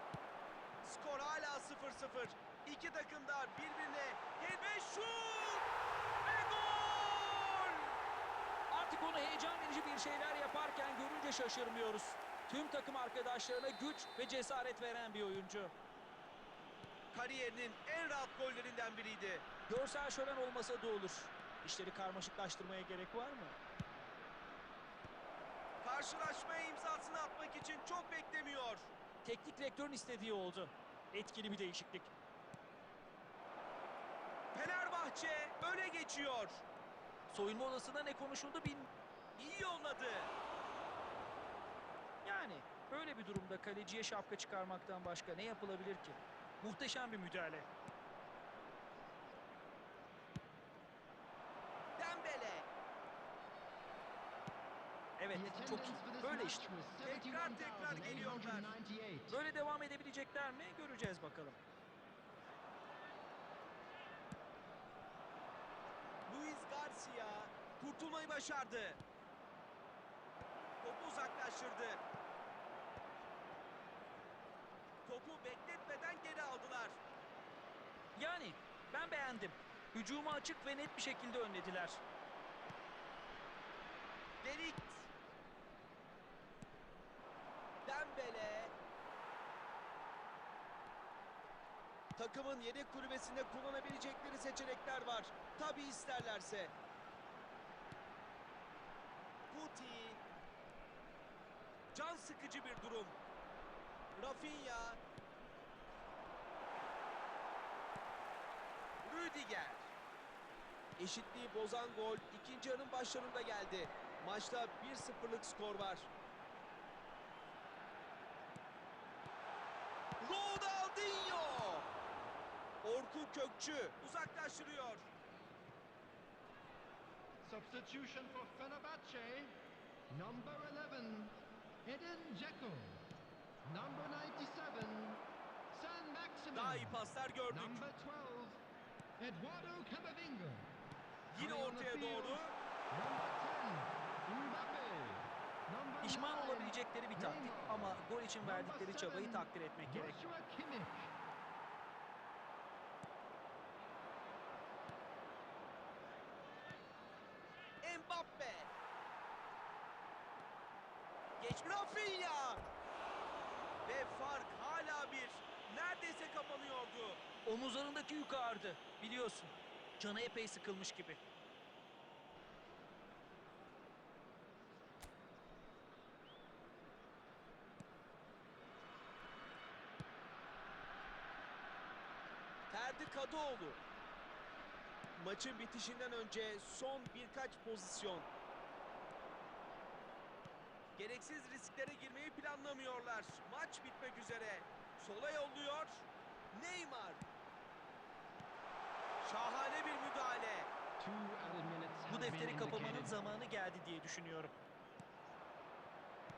Skor hala 0-0. İki takım da birbirine ve şut! Ve gol! Artık onu heyecan verici bir şeyler yaparken görünce şaşırmıyoruz. Tüm takım arkadaşlarına güç ve cesaret veren bir oyuncu. Kariyerinin en rahat gollerinden biriydi. Görsel şölen olmasa da olur. İşleri karmaşıklaştırmaya gerek var mı? Karşılaşmaya imzasını atmak için çok beklemiyor. Teknik direktörün istediği oldu. Etkili bir değişiklik. Fenerbahçe öne geçiyor. Soyunma odasında ne konuşuldu bilmiyorum. İyi yolladı. Yani böyle bir durumda kaleciye şapka çıkarmaktan başka ne yapılabilir ki? Muhteşem bir müdahale. Dembele. Evet çok iyi. Böyle işte. Tekrar tekrar geliyorlar. Böyle devam edebilecekler mi? Göreceğiz bakalım. Luis Garcia kurtulmayı başardı. Uzaklaştırdı. Topu bekletmeden geri aldılar. Yani ben beğendim. Hücumu açık ve net bir şekilde önlediler. Delikt. Dembele. Takımın yedek kulübesinde kullanabilecekleri seçenekler var. Tabi isterlerse. Guti. Can sıkıcı bir durum. Rafinha. Rüdiger. Eşitliği bozan gol ikinci yarının başlarında geldi. Maçta 1-0'lık skor var. Ronaldinho! Orkun Kökçü uzaklaştırıyor. Substitution for Fenerbahce. Number 11, Edin Dzeko. Number 97, San Maximin. Daha iyi paslar gördük. Number 12, Eduardo Camavinga. Yine ortaya doğru. Number 10, Mbappe. Number Pişman 9, olabilecekleri bir taktik ama gol için verdikleri çabayı takdir etmek gerek. Geç Rafinha. Ve fark hala bir. Neredeyse kapanıyordu. Omuzlarındaki yük ağırdı. Biliyorsun. Canı epey sıkılmış gibi. Ferdi Kadıoğlu. Maçın bitişinden önce son birkaç pozisyon. Gereksiz risklere girmeyi planlamıyorlar. Maç bitmek üzere. Sola yolluyor. Neymar. Şahane bir müdahale. Bu defteri kapamanın zamanı geldi diye düşünüyorum.